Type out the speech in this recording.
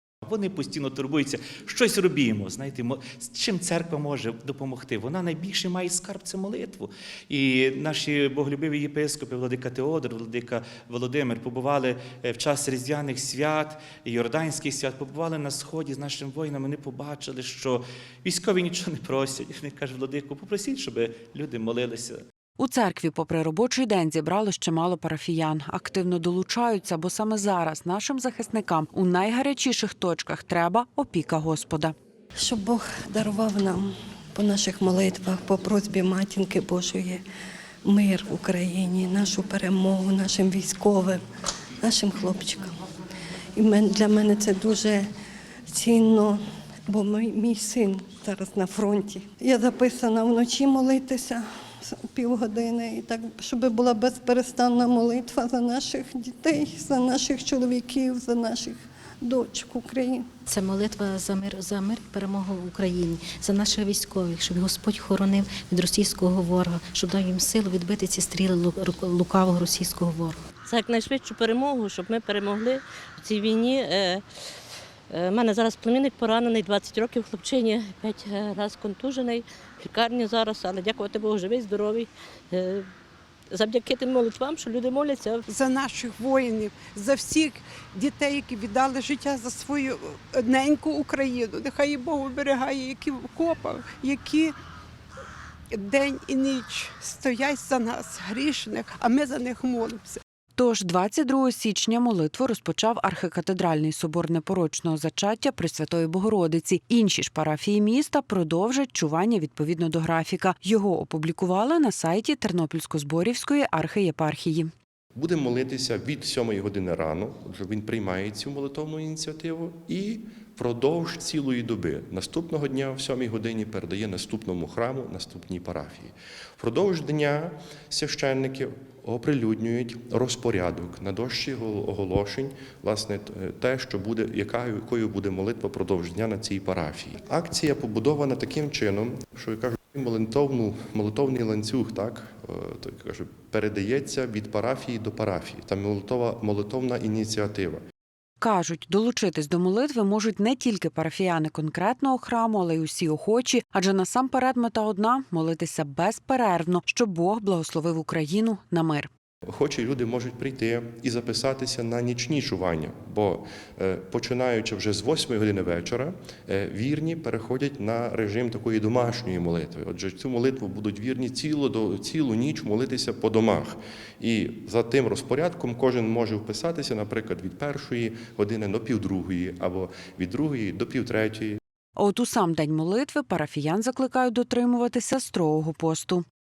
Вони постійно турбуються, щось робімо. Знаєте, з чим церква може допомогти? Вона найбільше має скарб це молитву. І наші боголюбиві єпископи, владика Теодор, владика Володимир, побували е, в час різдвяних свят, йорданських свят, побували на сході з нашими воїнами. Вони побачили, що військові нічого не просять. Вони кажуть, владику, попросіть, щоб люди молилися. У церкві, попри робочий день, зібрало ще мало парафіян. Активно долучаються, бо саме зараз нашим захисникам у найгарячіших точках треба опіка Господа. Щоб Бог дарував нам по наших молитвах, по просьбі Матінки Божої, мир в Україні, нашу перемогу, нашим військовим, нашим хлопчикам. І для мене це дуже цінно, бо мій, син зараз на фронті. Я записана вночі молитися півгодини, і так, щоб була безперестанна молитва за наших дітей, за наших чоловіків, за наших дочок України. Це молитва за мир, за мир і перемогу в Україні, за наших військових, щоб Господь хоронив від російського ворога, щоб дав їм силу відбити ці стріли лукавого російського ворога. за якнайшвидшу перемогу, щоб ми перемогли в цій війні. Е, е, У мене зараз племінник поранений, 20 років хлопчині, 5 разів контужений, в лікарні зараз, але дякувати Богу, живий, здоровий. Е, Завдяки тим молитвам, що люди моляться, за наших воїнів, за всіх дітей, які віддали життя за свою одненьку Україну. Нехай Бог оберігає, які в окопах, які день і ніч стоять за нас, грішних, а ми за них молимося. Тож 22 січня молитву розпочав архікатедральний собор непорочного зачаття Пресвятої Богородиці. Інші ж парафії міста продовжать чування відповідно до графіка. Його опублікували на сайті Тернопільсько-Зборівської архієпархії. Будемо молитися від 7 години рано, отже, він приймає цю молитовну ініціативу і впродовж цілої доби. Наступного дня, в 7 годині, передає наступному храму, наступній парафії. Впродовж дня священники оприлюднюють розпорядок на дощі оголошень, власне, те, що буде, яка, якою буде молитва впродовж дня на цій парафії. Акція побудована таким чином, що я кажу, молитовну, молитовний ланцюг, так, е, то кажу, передається від парафії до парафії. Там молитова, молитовна ініціатива. Кажуть, долучитись до молитви можуть не тільки парафіяни конкретного храму, але й усі охочі, адже насамперед мета одна молитися безперервно, щоб Бог благословив Україну на мир. Охочі люди можуть прийти і записатися на нічні чування, бо е, починаючи вже з 8 години вечора, е, вірні переходять на режим такої домашньої молитви. Отже, цю молитву будуть вірні цілу, цілу ніч молитися по домах. І за тим розпорядком кожен може вписатися, наприклад, від першої години до півдругої, або від другої до півтретьої. От у сам день молитви парафіян закликають дотримуватися строгого посту.